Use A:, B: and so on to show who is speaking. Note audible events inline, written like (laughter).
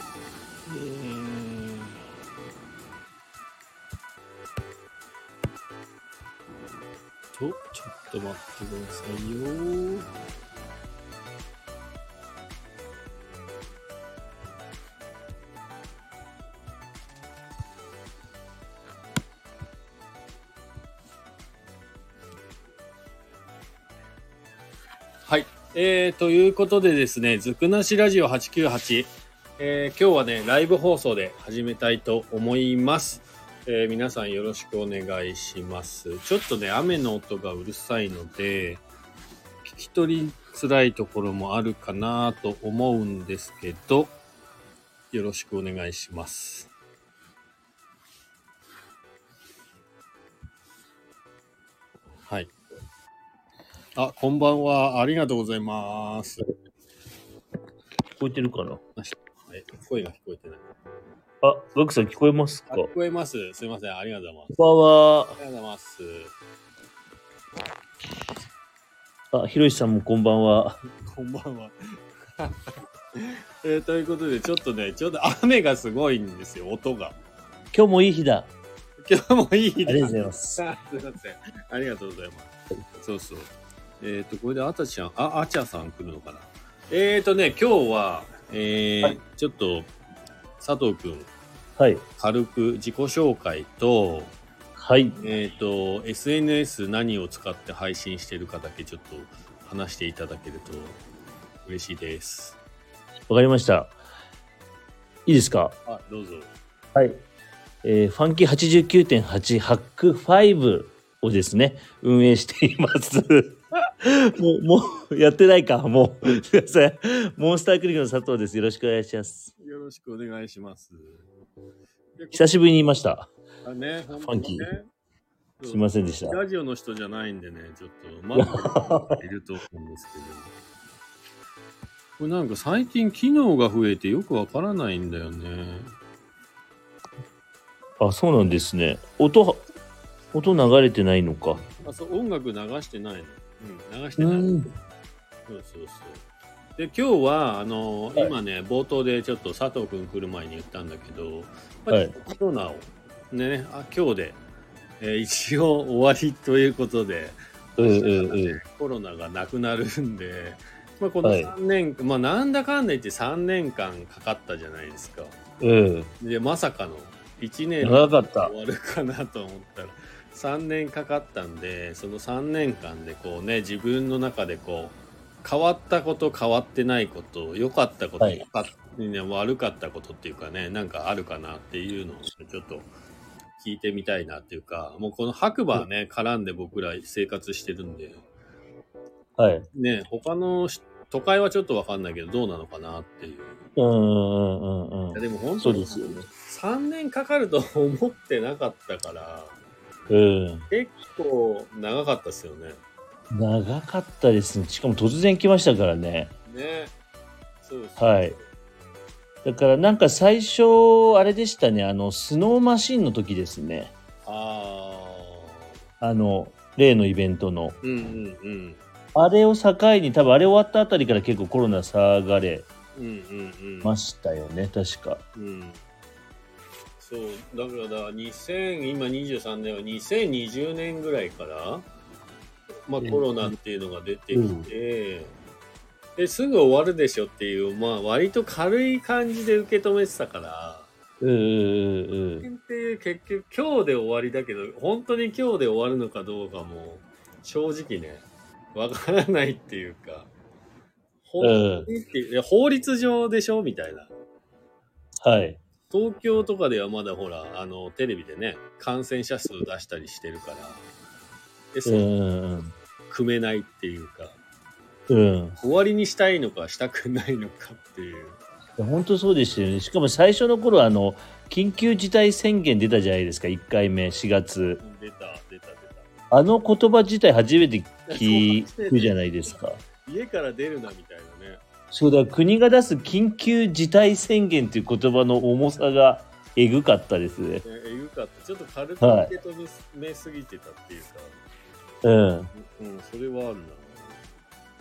A: ーと、ちょっと待ってくださいよ。はい。えー、ということでですね、ずくなしラジオ898、えー今日はね、ライブ放送で始めたいと思います。えー皆さんよろしくお願いします。ちょっとね、雨の音がうるさいので、聞き取りづらいところもあるかなと思うんですけど、よろしくお願いします。はい。あ、こんばんは。ありがとうございます。
B: 聞こえてるかな
A: はい、声が聞こえてない。
B: あ、ガクさん聞こえます
A: あ
B: かこん
A: 聞こえます。すいません。ありがとうございます。
B: ばんは。
A: ありがとうございます。
B: あ、ひろしさんもこんばんは。
A: こんばんは。 (laughs) えーということで、ちょっとね、ちょうど雨がすごいんですよ、音が。
B: 今日もいい日だ。
A: 今日もいい
B: あ
A: 日
B: りがとうございま
A: (laughs)
B: す。
A: す。あすいません。ありがとうございます。そうそう。えっ、と、これであたちゃん、あ、あちゃさん来るのかな。えっ、ー、とね、今日は、えー
B: はい
A: ちょっと、佐藤くん、
B: はい。
A: 軽く自己紹介と、
B: はい。
A: えっ、と、SNS 何を使って配信してるかだけちょっと話していただけると嬉しいです。
B: わかりました。いいですか
A: あ、どうぞ。
B: はい。えーファンキー89.8ハック5をですね、運営しています。 (laughs) もう、もう、やってないか、もう。すいません。モンスタークリックの佐藤です。よろしくお願いします。
A: よろしくお願いします。
B: 久しぶりに言いました。
A: あね、フ
B: ァンキーすいませんでした。
A: ラジオの人じゃないんでね、ちょっと、まだ
B: (laughs)
A: いると思うんですけど。これなんか最近機能が増えてよくわからないんだよね。
B: あ、そうなんですね。音は、音流れてないのか。
A: あ、そう、音楽流してないの。うん、流して
B: う
A: ない。
B: ん。
A: そうそうそう。で、今日は、あの、
B: はい
A: 今ね、冒頭でちょっと佐藤くん来る前に言ったんだけど、
B: はい
A: まあコロナを、ね、あ今日で、えー一応終わりということで、
B: うんうんうん。
A: コロナがなくなるんで、まあ、この
B: はい
A: 3年、まあ、なんだかんだ言って3年間かかったじゃないですか。
B: うん。
A: で、まさかの1年で
B: 長かった。
A: 終わるかなと思ったら、3年かかったんで、その3年間でこうね、自分の中でこう、変わったこと、変わってないこと、良かったこと、
B: はい
A: 良かったね悪かったことっていうかね、なんかあるかなっていうのをちょっと聞いてみたいなっていうか、もうこの白馬ね、絡んで僕ら生活してるんで、
B: はい。
A: ね他のし都会はちょっとわかんないけどどうなのかなっていうい
B: うんうんうんうん
A: や。でも本
B: そ
A: 当
B: う
A: に
B: ですよね。
A: 3年かかると思ってなかったから
B: うん。
A: 結構長かったですよね
B: 長かったですね。しかも突然来ましたからね。
A: ねそうそう
B: はいだからなんか最初、あれでしたね。あの、スノーマシンの時ですね。
A: あ
B: あの、例のイベントの。
A: ーうんうん
B: あれを境に、多分あれ終わったあたりから結構コロナ下がれ
A: うんうんうんう
B: ま
A: ん
B: したよね。確か。
A: うんそうだから2000今23年は2020年ぐらいから、まあ、
B: うん
A: コロナっていうのが出てきて、ですぐ終わるでしょっていう、まあ、割と軽い感じで受け止めてたから
B: うんうんうんうん。
A: っていう結局今日で終わりだけど本当に今日で終わるのかどうかも正直ねわからないっていうか本当にっていういや法律上でしょみたいな。
B: はい。
A: 東京とかではまだほら、あの、テレビでね、感染者数出したりしてるから、で、
B: う
A: そ
B: ん
A: う、
B: うん
A: 組めないっていうか、
B: うん。うん。
A: 終わりにしたいのか、したくないのかっていう。
B: いや本当そうでしたよね。しかも最初の頃はあの緊急事態宣言出たじゃないですか、1回目、4月。
A: 出た、出た、出
B: あの言葉自体初めて聞
A: そう
B: くじゃないですか。
A: た。家から出るな、みたいなね。
B: そうだ、国が出す緊急事態宣言という言葉の重さがえぐかったですね。
A: ええぐかった。ちょっと軽く受け止めすぎてたっていうか、
B: うん。
A: うん、それはあるな。